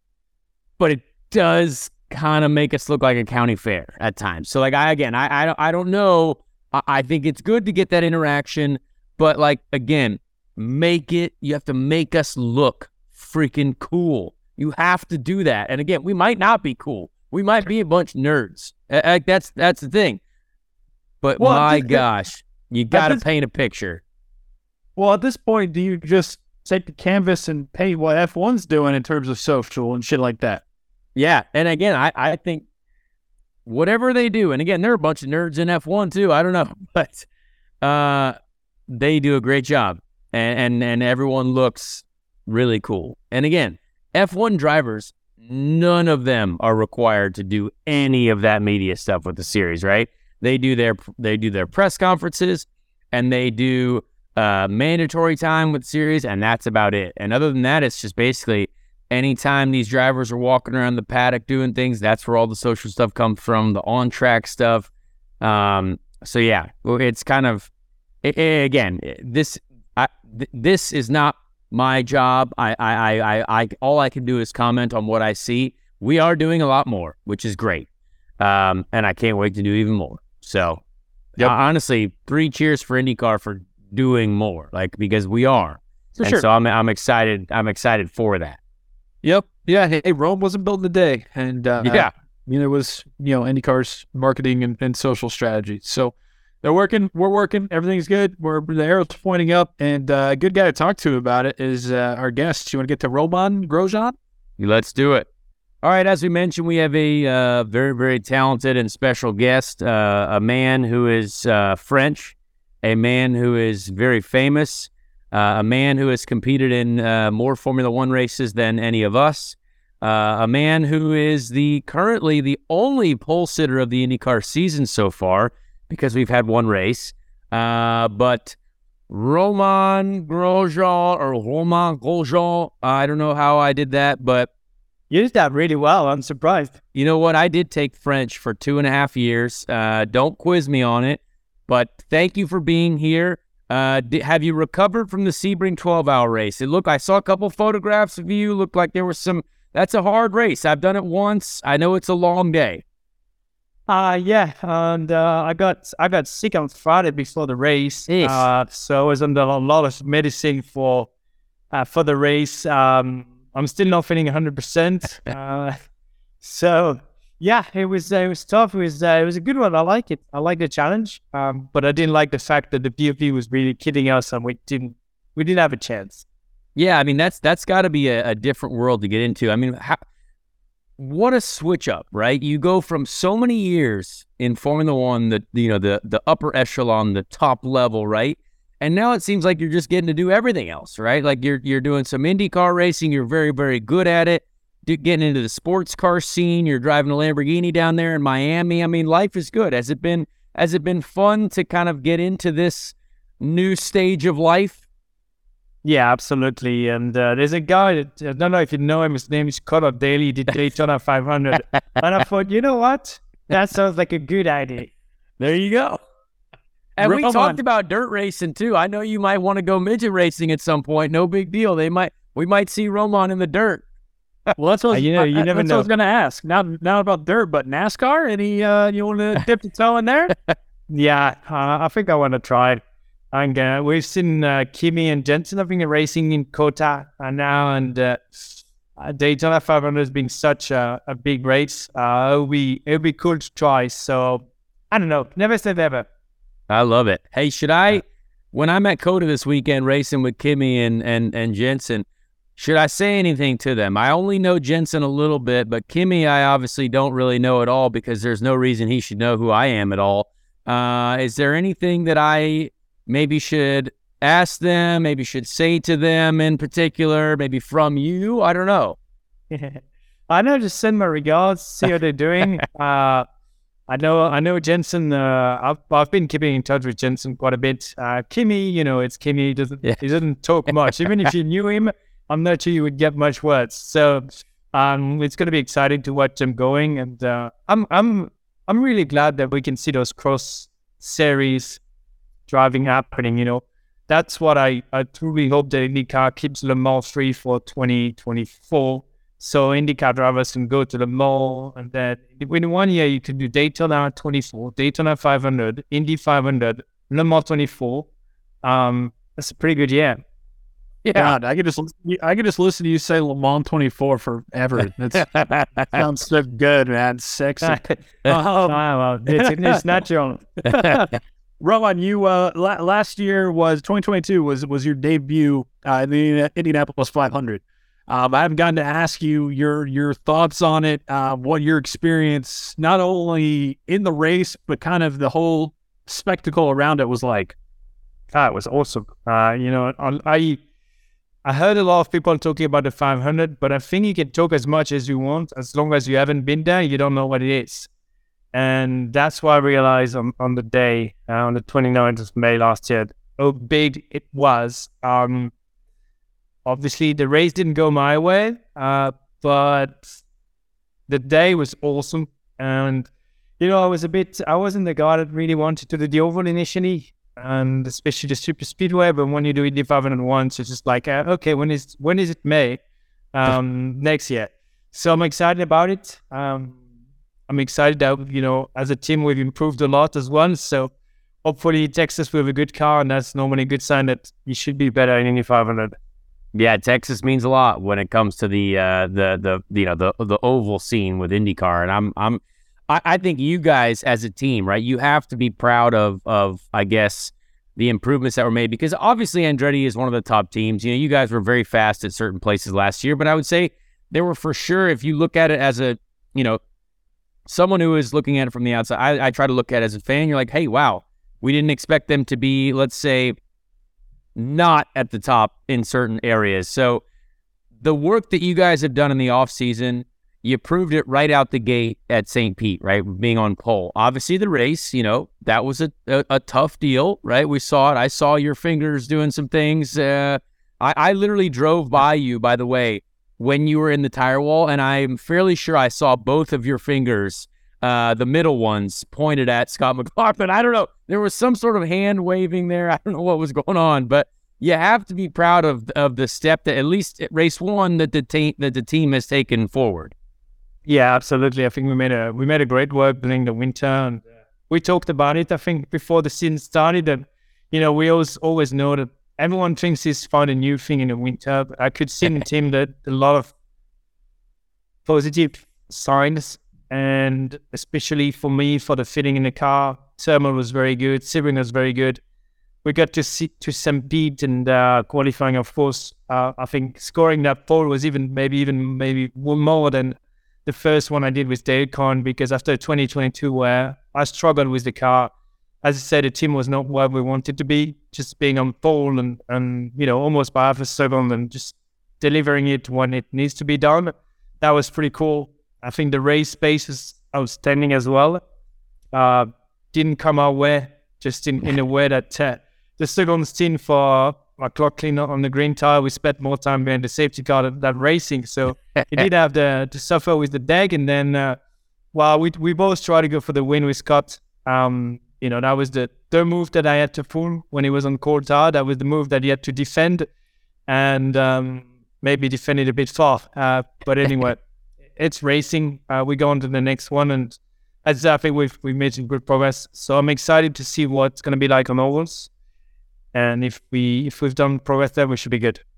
but it does kind of make us look like a county fair at times. So like I again I I don't I don't know. I, I think it's good to get that interaction, but like again, make it. You have to make us look freaking cool. You have to do that. And again, we might not be cool we might be a bunch of nerds. That's that's the thing. But well, my this, gosh, you got to paint a picture. Well, at this point, do you just take the canvas and paint what F1's doing in terms of social and shit like that? Yeah, and again, I I think whatever they do, and again, there are a bunch of nerds in F1 too. I don't know, but uh, they do a great job, and and and everyone looks really cool. And again, F1 drivers none of them are required to do any of that media stuff with the series, right? They do their they do their press conferences and they do uh, mandatory time with series, and that's about it. And other than that, it's just basically anytime these drivers are walking around the paddock doing things, that's where all the social stuff comes from, the on track stuff. Um, so yeah, it's kind of it, it, again this I, th- this is not my job. I, I, I, I, all I can do is comment on what I see. We are doing a lot more, which is great, um, and I can't wait to do even more. So, yep. uh, honestly, three cheers for IndyCar for doing more, like because we are. For and sure. So I'm, I'm excited. I'm excited for that. Yep. Yeah. Hey, Rome wasn't built in a day, and uh, yeah, I mean it was you know IndyCar's marketing and, and social strategy. So they're working. We're working. Everything's good. We're the arrow's pointing up, and uh, a good guy to talk to about it is uh, our guest. You want to get to Romain Grosjean? Let's do it. All right. As we mentioned, we have a uh, very, very talented and special guest, uh, a man who is uh, French, a man who is very famous, uh, a man who has competed in more Formula One races than any of us. a man who is the currently the only pole sitter of the IndyCar season so far because we've had one race. Uh, but Roman Grosjean or Roman Grosjean, I don't know how I did that, but you did that really well. I'm surprised. You know what? I did take French for two and a half years. Uh, don't quiz me on it, but thank you for being here. Uh, did, have you recovered from the Sebring 12 hour race? It looked, I saw a couple photographs of you. Looked like there was some, that's a hard race. I've done it once. I know it's a long day. Uh yeah, and uh, I got I got sick on Friday before the race. Uh, so I was under a lot of medicine for uh, for the race. Um, I'm still not feeling 100. percent uh, So yeah, it was uh, it was tough. It was uh, it was a good one. I like it. I like the challenge. Um, but I didn't like the fact that the PFD was really kidding us, and we didn't we didn't have a chance. Yeah, I mean that's that's got to be a, a, different world to get into. I mean, how what a switch up, right? You go from so many years in Formula One, the you know the the upper echelon, the top level, right? And now it seems like you're just getting to do everything else, right? Like you're you're doing some IndyCar racing, you're very very good at it. Getting into the sports car scene, you're driving a Lamborghini down there in Miami. I mean, life is good. Has it been has it been fun to kind of get into this new stage of life? Yeah, absolutely. And uh, there's a guy that I don't know if you know him. His name is Conor Daly. He did Daytona 500, and I thought, you know what? That sounds like a good idea. There you go. And we talked about dirt racing too. I know you might want to go midget racing at some point. No big deal. They might we might see Roman in the dirt. Well, that's what Uh, you know, you I- never that's what I was going to ask. Not not about dirt, but NASCAR. Any uh, you want to dip the toe in there? Yeah, uh, I think I want to try. And uh, we've seen uh, Kimi and Jenson, think, are racing in COTA uh, now, and uh, uh, Daytona 500 has been such a, a big race. Uh, it'll be it'll be cool to try. So I don't know. Never say never. I love it. Hey, should I when I'm at COTA this weekend racing with Kimi and and and Jenson, should I say anything to them? I only know Jenson a little bit, but Kimi I obviously don't really know at all because there's no reason he should know who I am at all. Uh, is there anything that I maybe should ask them, maybe should say to them in particular, maybe from you? I don't know. I know. Just send my regards. See how they're doing. uh, I know. I know Jenson. Uh, I've I've been keeping in touch with Jenson quite a bit. Uh, Kimi, you know, it's Kimi. He doesn't Yeah. he doesn't talk much. Even if you knew him, I'm not sure you would get much words. So, um, it's going to be exciting to watch them going, and uh, I'm I'm I'm really glad that we can see those cross series driving happening. You know, that's what I, I truly hope that IndyCar keeps Le Mans free for 2024. So IndyCar drivers can go to Le Mans and then in one year you can do Daytona 24, Daytona 500, Indy 500, Le Mans 24. Um, that's a pretty good year. Yeah, God, I could just I could just listen to you say Le Mans 24 forever. That sounds so good, man. Sexy. oh, well, it's, it's natural. Roman, you uh, la- last year was 2022 was was your debut uh, in the Indianapolis 500. Um, I haven't gotten to ask you your your thoughts on it, uh, what your experience not only in the race but kind of the whole spectacle around it was like. Ah, was awesome. Uh, you know, I I heard a lot of people talking about the 500, but I think you can talk as much as you want. As long as you haven't been there, you don't know what it is. And that's why I realized on, on the day, uh, on the 29th of May last year, how big it was. Um, obviously, the race didn't go my way, uh, but the day was awesome. And, you know, I was a bit, I wasn't the guy that really wanted to do the oval initially and especially the super speedway. But when you do Indy 501, so it's just like, uh, okay, when is when is it May um, next year? So I'm excited about it. Um, I'm excited that you know, as a team, we've improved a lot as well. So hopefully, Texas will have a good car, and that's normally a good sign that you should be better in Indy 500. Yeah, Texas means a lot when it comes to the uh, the the you know the the oval scene with IndyCar, and I'm I'm I, I think you guys as a team, right? You have to be proud of of I guess the improvements that were made because obviously Andretti is one of the top teams. You know, you guys were very fast at certain places last year, but I would say there were for sure. If you look at it as a you know someone who is looking at it from the outside, I, I try to look at it as a fan. You're like, hey, wow, we didn't expect them to be, let's say, not at the top in certain areas. So the work that you guys have done in the off season, you proved it right out the gate at St. Pete, right? Being on pole. Obviously, the race, you know, that was a, a, a tough deal, right? We saw it. I saw your fingers doing some things. Uh, I, I literally drove by you, by the way, when you were in the tire wall, and I'm fairly sure I saw both of your fingers, uh, the middle ones, pointed at Scott McLaughlin. I don't know. There was some sort of hand waving there. I don't know what was going on, but you have to be proud of of the step that at least at race one that the team that the team has taken forward. Yeah, absolutely. I think we made a we made a great work during the winter, and we talked about it. I think before the season started, and you know, we always always know that everyone thinks he's found a new thing in the winter. But I could see in the team that a lot of positive signs, and especially for me, for the fitting in the car, thermal was very good, Sebring was very good. We got to see to St. Pete and uh, qualifying, of course. Uh, I think scoring that pole was even maybe even maybe more than the first one I did with Dale Coyne because after 2022, where I struggled with the car, as I said, the team was not where we wanted to be, just being on pole and, and you know, almost by half a second and just delivering it when it needs to be done. That was pretty cool. I think the race pace is outstanding as well. Uh, didn't come our way, just in, in a way that uh, the second stint for our clock cleaner on the green tire, we spent more time behind the safety car than, than racing. So he did have to suffer with the deck. And then, uh, well, we, we both tried to go for the win with Scott. Um, you know, that was the, the move that I had to pull when he was on cold hard. That was the move that he had to defend and um, maybe defend it a bit far. Uh, but anyway, it's racing. Uh, we go on to the next one. And as I think we've, we've made some good progress. So I'm excited to see what's going to be like on ovals. And if we if we've done progress there, we should be good.